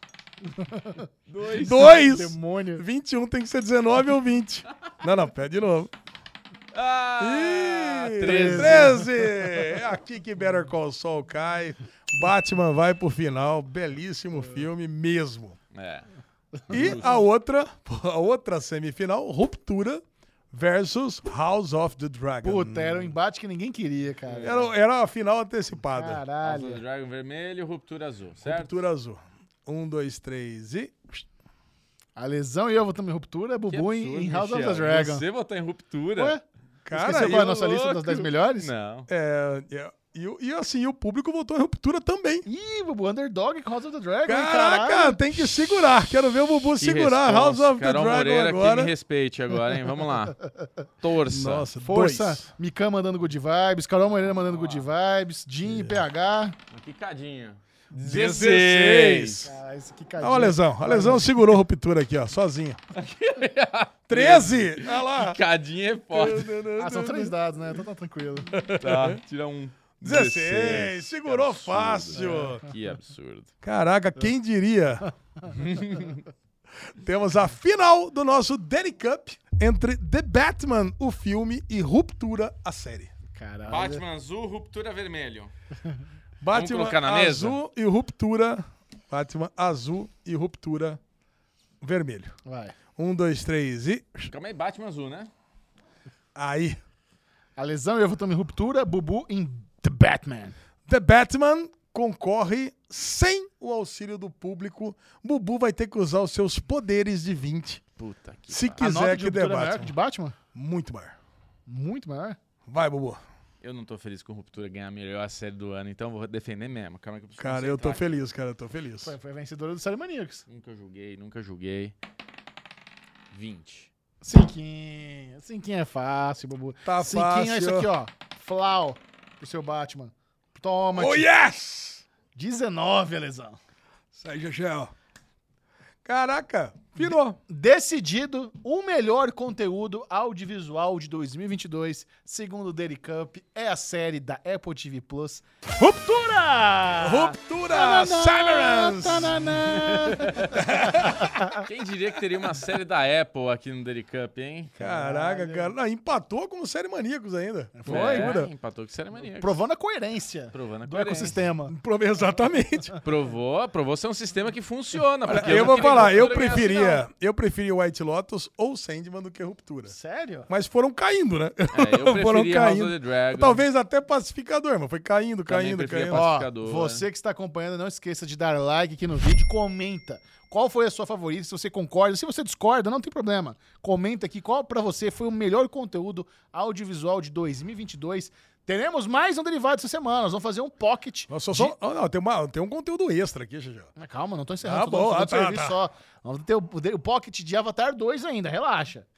Dois. É Dois! Demônio. 21 tem que ser 19 ou 20. Não, não, pera de novo. Ah, Ih, 13. 13! É Aqui que Better Call Saul cai. Batman vai pro final. Belíssimo É. filme mesmo. É. E a outra, a outra semifinal, Ruptura versus House of the Dragon. Puta, era um embate que ninguém queria, cara. Era, era a final antecipada. Azul do Caralho. Dragon vermelho, ruptura azul, certo? Ruptura azul. Um, dois, três e... A lesão e eu votando em ruptura. Que Bubu em- absurdo, em House of the Michel. Dragon. Você votou em ruptura? Ué? Cara, Esqueceu qual é a eu- nossa lista das louco. Né? 10 melhores? Não. É, é, e, o- e assim, o público votou em ruptura também. Ih, Bubu, Underdog com House of the Dragon. hein, Caraca, caralho. tem que segurar. Quero ver o Bubu Que segurar resposta. House of the Carol Dragon Moreira, que agora. me respeite agora, hein? Vamos lá. Torça. Nossa, Força, dois. Mikan mandando good vibes, Carol Moreira mandando good vibes, Jim e PH. Uma Quicadinha. 16. Ah, esse que Olha o lesão. A lesão segurou a ruptura aqui, ó, sozinha. 13! Olha lá. Quicadinha é foda. Ah, são três dados, né? Então tá tranquilo. Tá, tira um. 16. Segurou fácil. Que absurdo. Caraca, quem diria? Temos a final do nosso Daddy Cup entre The Batman, o filme, e Ruptura, a série. Caralho. Batman azul, ruptura vermelho. Batman colocar na mesa? azul e ruptura. Batman azul e ruptura vermelho. Vai. Um, dois, três e. Calma aí, Batman azul, né? Aí. A lesão e eu votando em ruptura, Bubu em The Batman. The Batman concorre sem o auxílio do público. Bubu vai ter que usar os seus poderes de 20. Puta que. Se A nota quiser de que dê ruptura é maior que Batman. de Batman? Muito maior. Muito maior. Vai, Bubu. Eu não tô feliz com ruptura ganhar a melhor série do ano, então vou defender mesmo. Calma que eu preciso Cara, eu tô concentrar. feliz, cara. Eu tô feliz. Foi, foi a vencedora do Série Maníacos. Nunca julguei, nunca julguei. 20. Cinquinho. Cinquinho é fácil, Bubu. Tá Cinquinho é isso fácil. aqui, ó. Flau pro seu Batman. Toma. Oh, yes! 19, a lesão. Sai, Gegel. Caraca, virou. Decidido o melhor conteúdo audiovisual de 2022, segundo o Daily Cup, é a série da Apple TV Plus, Ruptura! Ah. Ruptura! Tananã, Severance! tananã. Quem diria que teria uma série da Apple aqui no Daily Cup, hein? Caraca, cara. Não, empatou como série maníacos ainda. Foi, é, Jura? Empatou que série maníaca. Provando a coerência Provando a do coerência. ecossistema. Pro- Exatamente. Provou, provou ser um sistema que funciona. Olha, porque eu não vou queria falar, que eu Ruptura ganhasse, preferia, eu preferia White Lotus ou Sandman do que Ruptura. Sério? Mas foram caindo, né? não. É, eu foram preferia House of the caindo. Dragon. Talvez até pacificador, mas foi caindo, Também caindo, preferia caindo. pacificador. Ó, Pacificador, Ah, é. você que está acompanhando, não esqueça de dar like aqui no vídeo, comenta qual foi a sua favorita, se você concorda, se você discorda, não tem problema. Comenta aqui qual pra você foi o melhor conteúdo audiovisual de 2022. Teremos mais um derivado essa semana, nós vamos fazer um pocket. Nossa, só- só- ó, não, tem, uma- tem um conteúdo extra aqui, Xixi. Mas calma, não tô encerrando, tô Tá bom, falando ah, do tá, serviço tá. só. Vamos ter o, o pocket de Avatar 2 ainda, relaxa.